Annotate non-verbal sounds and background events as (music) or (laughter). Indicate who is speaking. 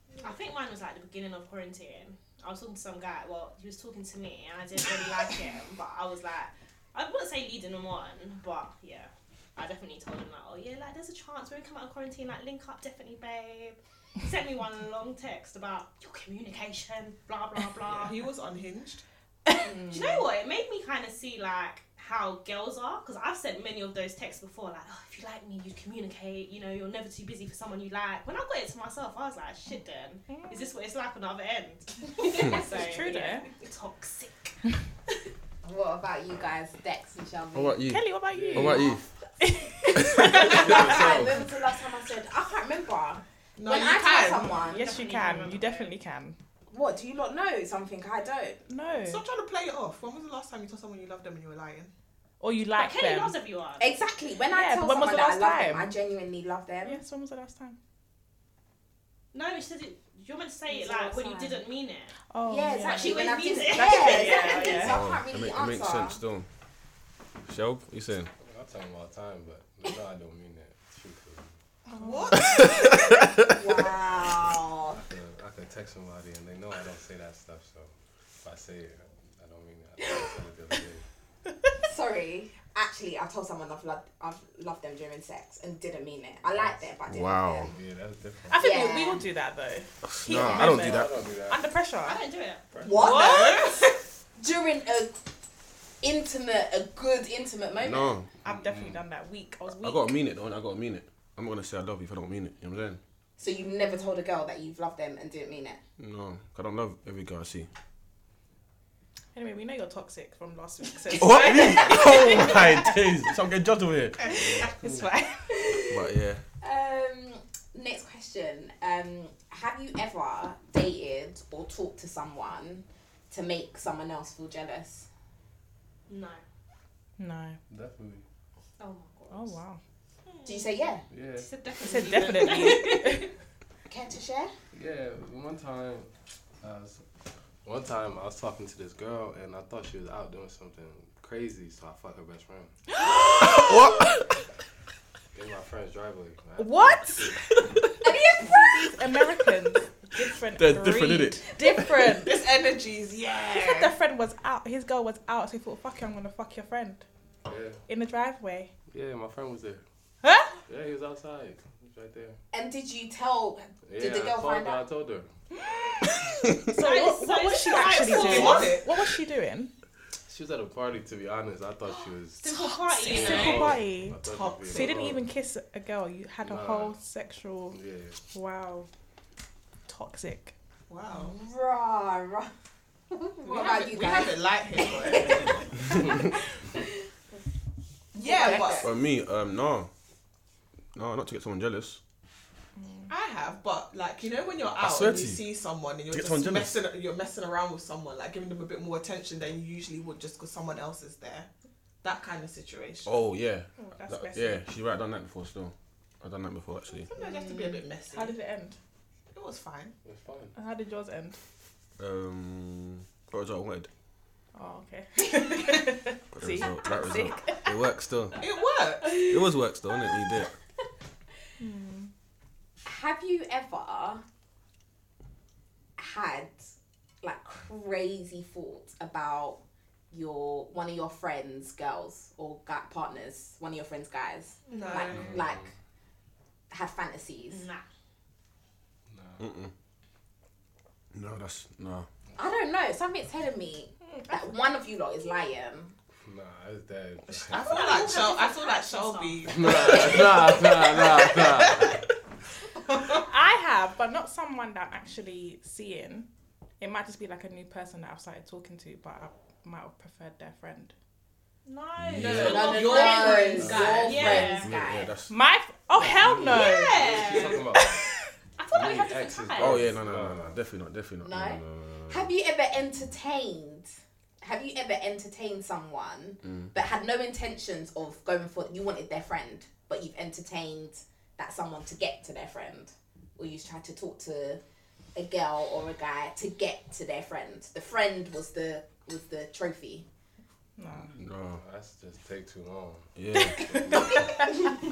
Speaker 1: I think mine was like the beginning of quarantine. I was talking to some guy. Well, he was talking to me, and I didn't really like him, but I was like, I wouldn't say leading him on, but yeah, I definitely told him like, oh yeah, like there's a chance we're gonna come out of quarantine, like link up, definitely, babe. He sent me one long text about your communication, blah blah blah.
Speaker 2: He was unhinged.
Speaker 1: Do you know what? It made me kind of see like how girls are because I've sent many of those texts before. Like, oh, if you like me, you communicate. You know, you're never too busy for someone you like. When I got it to myself, I was like, shit, then is this what it's like on the other end? (laughs) so,
Speaker 3: It's true
Speaker 1: yeah,
Speaker 3: though.
Speaker 1: Toxic.
Speaker 4: what about you guys dex and shelby
Speaker 5: What about you?
Speaker 3: Kelly, what about you?
Speaker 5: What about you? (laughs)
Speaker 4: Last time, (laughs) when was the last time i said i can't remember
Speaker 2: No,
Speaker 4: when
Speaker 2: you
Speaker 4: i
Speaker 2: can.
Speaker 4: tell someone
Speaker 3: Yes, you can. You definitely can.
Speaker 4: what do you not know something i don't
Speaker 3: No.
Speaker 2: Stop trying to play it off. When was the last time you told someone you loved them and you were lying?
Speaker 3: Or you
Speaker 1: Like
Speaker 3: like
Speaker 1: Kelly
Speaker 3: them.
Speaker 1: loves everyone.
Speaker 4: Exactly. When I
Speaker 3: Yeah,
Speaker 4: tell
Speaker 3: but when
Speaker 4: someone
Speaker 3: was the
Speaker 4: that I
Speaker 3: last
Speaker 4: love them, I
Speaker 3: time?
Speaker 4: genuinely love them.
Speaker 3: Yes, when was the last time?
Speaker 1: No, she said it. You're meant to say it
Speaker 4: It's
Speaker 1: like
Speaker 4: all
Speaker 1: when you
Speaker 4: fine.
Speaker 1: didn't mean it.
Speaker 3: Oh,
Speaker 4: yeah,
Speaker 1: like
Speaker 4: exactly.
Speaker 1: she
Speaker 4: when I
Speaker 1: always
Speaker 4: did,
Speaker 1: means
Speaker 4: yeah,
Speaker 1: it.
Speaker 3: Yeah,
Speaker 4: exactly.
Speaker 3: yeah.
Speaker 4: So I can't
Speaker 5: it,
Speaker 4: really
Speaker 5: Oh, make, it
Speaker 4: answer.
Speaker 5: makes sense, still. Shelb, what you saying?
Speaker 6: I tell them all the time, but no, I don't mean that. Truthfully,
Speaker 4: Oh.
Speaker 2: What?
Speaker 4: (laughs)
Speaker 5: (laughs)
Speaker 4: Wow.
Speaker 6: I could, uh, I could text somebody and they know I don't say that stuff. So if I say it, I don't mean it. I said it the other day.
Speaker 4: Sorry. Actually, I told someone I've loved I've loved them during sex and didn't mean it. I liked them, but I didn't.
Speaker 5: Wow.
Speaker 4: Love them.
Speaker 6: Yeah, that's different.
Speaker 3: I think
Speaker 4: Yeah.
Speaker 3: we, we will do that though. Keep
Speaker 5: Nah, I don't do
Speaker 3: remembering.
Speaker 5: that.
Speaker 6: I don't do that.
Speaker 3: Under pressure.
Speaker 1: I don't do it.
Speaker 4: What? During a intimate, a good intimate moment.
Speaker 5: No,
Speaker 3: (laughs) I've definitely done that. Week. I was weak.
Speaker 5: Mm. I gotta mean it. Though, I gotta mean it. I'm not gonna say I love you if I don't mean it. You know what I'm
Speaker 4: So you never told a girl that you've loved them and didn't mean it.
Speaker 5: saying? No, 'cause I don't love every girl I see.
Speaker 3: Anyway, we know you're toxic from last week, so
Speaker 5: (laughs) What? Me? oh my days! So I'm getting judged over here.
Speaker 3: it's fine. (laughs)
Speaker 5: But yeah,
Speaker 4: Um. Next question. Um. Have you ever dated or talked to someone to make someone else feel jealous?
Speaker 1: No.
Speaker 3: No.
Speaker 6: Definitely.
Speaker 1: Oh my god.
Speaker 3: Oh wow.
Speaker 4: Do you say yeah?
Speaker 6: Yeah,
Speaker 1: She said
Speaker 3: I
Speaker 1: definitely.
Speaker 3: said definitely.
Speaker 4: Care to share?
Speaker 6: yeah. One time, I was One time I was talking to this girl and I thought she was out doing something crazy, so I fucked her best friend. what? In my friend's driveway.
Speaker 5: (laughs)
Speaker 3: What? These Americans, different.
Speaker 5: They're different,
Speaker 3: breed.
Speaker 5: innit?
Speaker 3: Different.
Speaker 2: (laughs) This energies,
Speaker 3: He said
Speaker 2: yeah.
Speaker 3: their friend was out. His girl was out, so he thought, "Fuck you, I'm gonna fuck your friend
Speaker 6: Yeah,
Speaker 3: in the driveway."
Speaker 6: yeah, my friend was there.
Speaker 3: Huh?
Speaker 6: Yeah, he was outside. He was right there.
Speaker 4: And did you tell?
Speaker 6: Yeah,
Speaker 4: Did the girl
Speaker 6: I, told
Speaker 4: find
Speaker 6: her, I
Speaker 4: out?
Speaker 6: told her.
Speaker 3: So what, what was she actually
Speaker 2: so
Speaker 3: doing?
Speaker 2: was it?
Speaker 3: What was she doing?
Speaker 6: She was at a party, to be honest. I thought she was.
Speaker 1: (laughs)
Speaker 6: (laughs)
Speaker 1: Simple party, you
Speaker 3: Toxic.
Speaker 1: know.
Speaker 3: party.
Speaker 6: I thought she was
Speaker 2: Toxic.
Speaker 6: being
Speaker 3: So you didn't
Speaker 6: wrong.
Speaker 3: even kiss a girl. You had a
Speaker 6: Nah.
Speaker 3: whole sexual.
Speaker 6: Yeah.
Speaker 3: Wow. Toxic.
Speaker 2: Wow.
Speaker 4: Rah, rah.
Speaker 2: we
Speaker 4: what
Speaker 2: have
Speaker 4: about
Speaker 2: it-
Speaker 4: you
Speaker 2: we have
Speaker 4: guys?
Speaker 2: it light
Speaker 4: (laughs)
Speaker 2: here. But
Speaker 5: (laughs)
Speaker 2: yeah, but
Speaker 5: For me, um, no, no, not to get someone jealous.
Speaker 2: I have. But like, you know, when you're out
Speaker 5: swear
Speaker 2: and
Speaker 5: to
Speaker 2: you
Speaker 5: you.
Speaker 2: see someone and you're
Speaker 5: Get
Speaker 2: just
Speaker 5: someone jealous.
Speaker 2: messing, you're messing around with someone, like giving them a bit more attention than you usually would, just because someone else is there. That kind of situation.
Speaker 5: Oh yeah,
Speaker 3: Oh, that's
Speaker 5: That-
Speaker 3: messy.
Speaker 5: yeah. She right I've done that before. Still, I've done that before actually.
Speaker 2: Sometimes you have to be a bit messy.
Speaker 3: How did it end?
Speaker 2: It was fine.
Speaker 6: It was fun.
Speaker 3: How did yours end?
Speaker 5: Um, got a result. Wed.
Speaker 3: Oh, okay.
Speaker 5: Got a
Speaker 3: See? (laughs)
Speaker 5: result. That result. It works still.
Speaker 2: It worked.
Speaker 5: It was works though, innit? You did. it.
Speaker 4: Have you ever had like crazy thoughts about your one of your friends' girls or guy partners? One of your friends' guys,
Speaker 2: No.
Speaker 4: like like had fantasies.
Speaker 1: Nah.
Speaker 5: Mm-mm. No, that's no.
Speaker 4: I don't know. Something's telling me that one of you lot is lying.
Speaker 6: Nah, I was
Speaker 3: (laughs)
Speaker 6: dead.
Speaker 2: I feel like Shel- I feel like Shelby.
Speaker 6: nah, nah, nah, nah, nah.
Speaker 3: I have, but not someone that I'm actually seeing. It might just be like a new person that I've started talking to, but I might have preferred their friend.
Speaker 1: No.
Speaker 5: No,
Speaker 1: Your
Speaker 4: None of
Speaker 1: friends,
Speaker 4: friends,
Speaker 1: guys.
Speaker 4: your
Speaker 1: yeah.
Speaker 4: friends,
Speaker 5: No, yeah,
Speaker 4: guys.
Speaker 5: that's.
Speaker 3: My f- oh hell no!
Speaker 1: Yeah.
Speaker 6: She's talking about.
Speaker 1: I thought like we
Speaker 6: Me,
Speaker 1: had different
Speaker 6: exes.
Speaker 1: types.
Speaker 5: Oh yeah, no, no, no, no, definitely not, definitely not.
Speaker 4: No?
Speaker 5: no, no, no, no.
Speaker 4: Have you ever entertained? Have you ever entertained someone but had no intentions of going for? You wanted their friend, but you've entertained that someone to get to their friend, or you tried to talk to a girl or a guy to get to their friend. The friend was the was the trophy.
Speaker 3: No.
Speaker 5: No,
Speaker 6: That's just take too long.
Speaker 5: yeah.